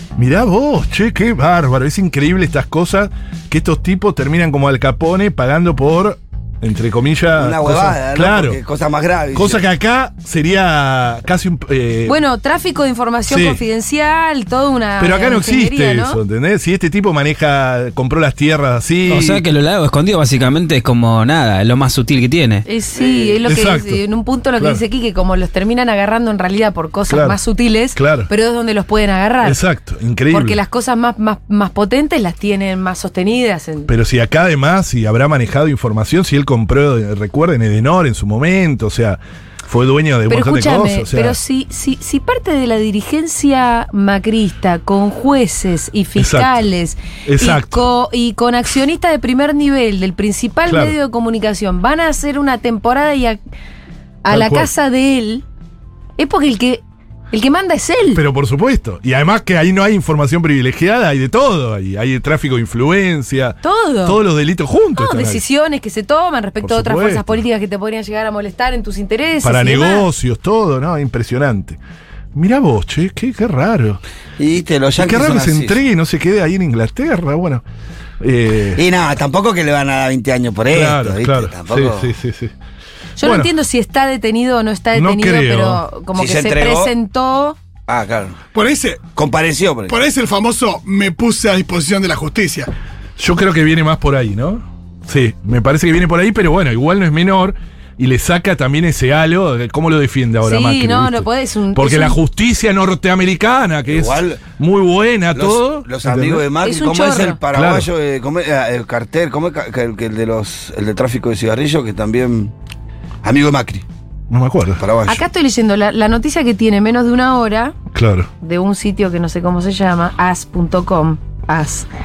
Mirá vos, che, qué bárbaro. Es increíble estas cosas que estos tipos terminan como Al Capone pagando por, entre comillas. Una cosas- huevada, ¿no? Ah, Claro. Porque Cosa más grave. Cosa que acá sería casi un. eh, Bueno, tráfico de información sí. confidencial, toda una. pero acá Ah, no ingeniería, existe ¿no? eso, ¿entendés? Si este tipo maneja, compró las tierras así. O sea que lo lado escondido básicamente es como nada, es lo más sutil que tiene. Eh, sí, es lo que Exacto. dice- en un punto lo que Claro. dice Quique, como los terminan agarrando en realidad por cosas Claro. más sutiles, Claro. pero es donde los pueden agarrar. Exacto, increíble. Porque las cosas más, más, más potentes las tienen más sostenidas. en- Pero si acá además, si habrá manejado información, si él compró, eh, recuerden, Edenor en su momento, o sea, fue dueño de un Pero montón de escúchame, cosas. O sea, pero si, si, si parte de la dirigencia macrista con jueces y fiscales Y, Exacto. co- y con accionistas de primer nivel del principal Claro. medio de comunicación van a hacer una temporada y a, a Tal la cual. casa de él, es porque el que, el que manda es él. Pero por supuesto. Y además que ahí no hay información privilegiada, hay de todo. Hay, hay tráfico de influencia. Todo. Todos los delitos juntos. No, están ahí. decisiones que se toman respecto Por a otras supuesto. fuerzas políticas que te podrían llegar a molestar en tus intereses. Para y demás. negocios, todo, ¿no? Impresionante. Mirá vos, che, qué, qué raro. Y viste, los Y yankees qué raro son que se así. entregue y no se quede ahí en Inglaterra. Bueno. Eh, Y nada, tampoco que le van a dar 20 años por claro, esto, ¿viste? claro. Tampoco. Sí, sí, sí, sí. Yo Bueno. no entiendo si está detenido o no está No detenido, creo. pero como Si que se se, entregó. presentó. Ah, claro. Por ese, Compareció, por por ese el famoso me puse a disposición de la justicia. Yo creo que viene más por ahí, ¿no? Sí, me parece que viene por ahí, pero bueno, igual no es menor. Y le saca también ese halo, de ¿cómo lo defiende ahora Sí, Macri, no, viste? no podés, es un- Porque es la un- justicia norteamericana, que Igual, es muy buena, Los, todo. los ¿entendés? amigos de Macri, Es un ¿cómo es chorro. el paraguayo? de ¿cómo es? Ah, el cartel, ¿cómo es ca- que el, que el de los, el de tráfico de cigarrillos? Que también. Amigo de Macri, No me acuerdo. paraguayo. Acá estoy leyendo la, la noticia que tiene menos de una hora Claro. de un sitio que no sé cómo se llama, as.com. As.